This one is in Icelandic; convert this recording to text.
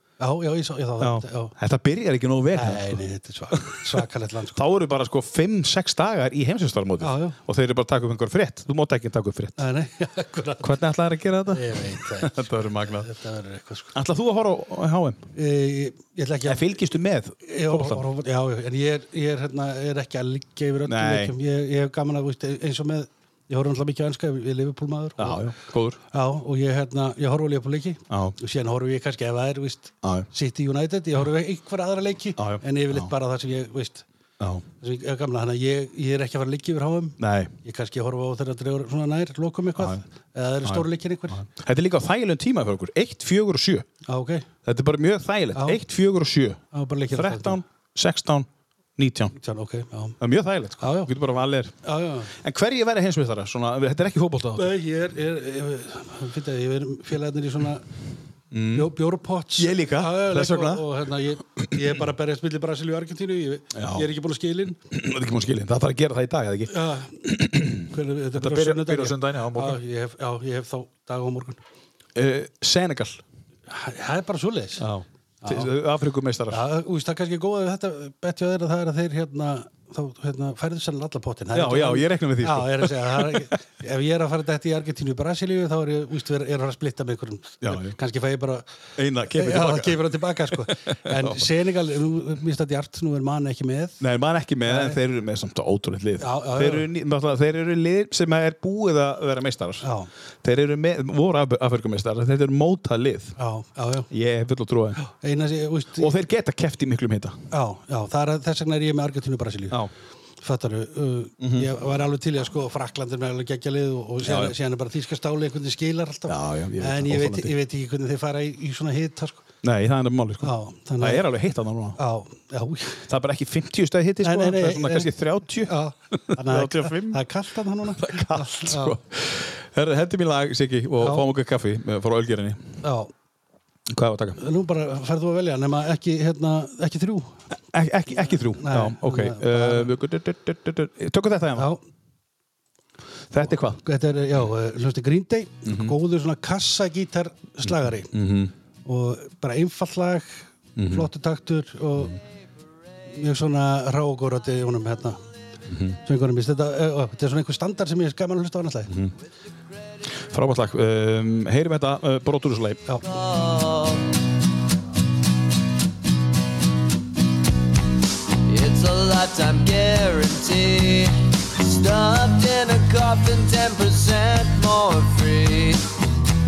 Já, já, ég sá, ég þá þetta, já. Þetta byrjar ekki nógu vel Nei, nei, þetta er svakalegt, svakalegt land, sko. Þá eru bara sko 5-6 dagar í Já, heimsinstarmótið já. og þeir eru bara að taka upp einhver frétt þú mátt ekki taka upp frétt Nei, nei, akkurat. Hvernig ætlaði að gera þetta? Ég veit það ekki. Þetta verður magnað Þetta verður eitthvað, sko. Ætlað þú að horfa á HM? Ég, ég ætla ekki Eða að... fylgistu með? Ég, or, fótboltanum? or, já, já, en ég er, ég er, hérna, er ekki að liggja yfir öllum Nei. leikum. Ég, ég hef gaman að, veist, eins og með, ég horf alltaf mikið á enska, ég er Liverpool maður. Já, og, já, góður Já, og ég, hérna, ég horf á Liverpool leiki. Já. Og síðan horf ég kannski ef það er, veist, Já, já. City United, ég horf á einhverja aðra leiki. Já, já. En yfirleitt Já. bara það sem ég, veist, Já. það sem ég hef gaman að, þannig að ég, ég er ekki að fara að liggja yfir háum. Nei Ég kannski horfa á þeirra dregur svona nær, lokum eitthvað. Eða það eru stóru leikir einhver. Þetta er líka þægilegum tíma fyrir okkur 1, 4 og 7 Já, ok. Þetta er bara mjög Já. þægilegt 1, 4 og 7 Já, bara leikir. 13, 16, 19 Tján, ok, já. Það er mjög þægilegt sko Já, já. Þú getur bara valið þér Já, já. En hverji verði heimsmeistara? Svona, þetta er ekki fótbolta þáttur. Nei, ég er, ég er, ég er, fyrir að ég er félagarnir í svona mm. bjó, bjórpots. Ég líka, Já, já, þess leik vegna. Og, og hérna, ég, ég er bara að berjast milli Brasilíu og Argentínu, ég, Já. ég er ekki búin að skilin. Það er ekki múin skilin Það þarf að gera það í dag, eða ekki? Já, hvernig, þetta, Þetta byrjar á byrjar- byrjar á sunnudaginn, já, sunnudaginn. á morgun. Já, ég hef, já, ég hef þá dag á morgun. Uh, Senegal Það það er bara svoleiðis. Já. Afrikumeistarar þú veist, það er kannski góð að þetta betja þeir að það er að þeir hérna, þá hérna, færðu sennilega alla pottin. Já, já, ég reikna með því, Já, sko. ég er að segja, það er, ekki- ef ég er að fara þetta í Argentínu og Brasilíu, þá er ég, úst, er, er að splitta með einhverjum. Já, já. Kannski fæ ég bara Eina, kemur Já, tilbaka það kemur hann tilbaka sko. En Senegal, nú minnst að djart, nú er mann ekki með. Nei, maður ekki með, en þeir eru með samt ótrúleitt lið. Já, já, já. Þeir, eru, ný- náttúrulega, þeir eru lið sem er búið að vera meistarar. Já. Þeir eru með, voru afverkumeistarar, þeir eru móta lið. Já, já, já. Ég hef full að trúa þeim. Einas, ég, úst, Og þeir geta keft í miklum hita. já, já, það er að- þess vegna er ég með Argentínu og Brasilíu. Já. Mhm. Fattaru, uh, ég var alveg til í að sko Fraklandir með alveg geggjalið og, og Já, síðan, já. síðan er bara þýska stáli einhvern veginn skilar alltaf. Já, já, ég veit en það, ég veit, óþolandi. ég veit ekki hvernig þeir fara í, í svona hita sko. Nei, það er nefnum máli, sko. Já, þannig Það að- er alveg hita núna. Já, já, Það er bara ekki 50 stæði hiti, Nei, sko. nei, nei, það er svona nei. kannski 30. já. Þannig að það er- 85. það er kallt að það núna. Það er Allt, sko. Herra, hendi mín lag, Siggi, og Já. fáum okkur kaffi eh, frá Ölgerinni. Já, Hvað var að taka? nú bara ferðu að velja, nema ekki, hérna, ekki þrjú. Ek, ekki, ekki þrjú. Nei, já, ok. nei, Eh, við- du- du- du- du- du- Tökum þetta hjá. Já, Þetta er hvað? Þetta er, já, hljósti Green Day góður svona kassagítar slagari og bara einfall lag flottu taktur og mjög svona rágórati honum hérna söngunum, mér finnst þetta, ö, ö, þetta er svona einhver standard sem ég er gaman að hlusta á annars lagi Frábært lag. Um, heyrim þetta uh, brotur þessu leið. Já, It's a lifetime guarantee. Stuffed in a coffin, 10% more free.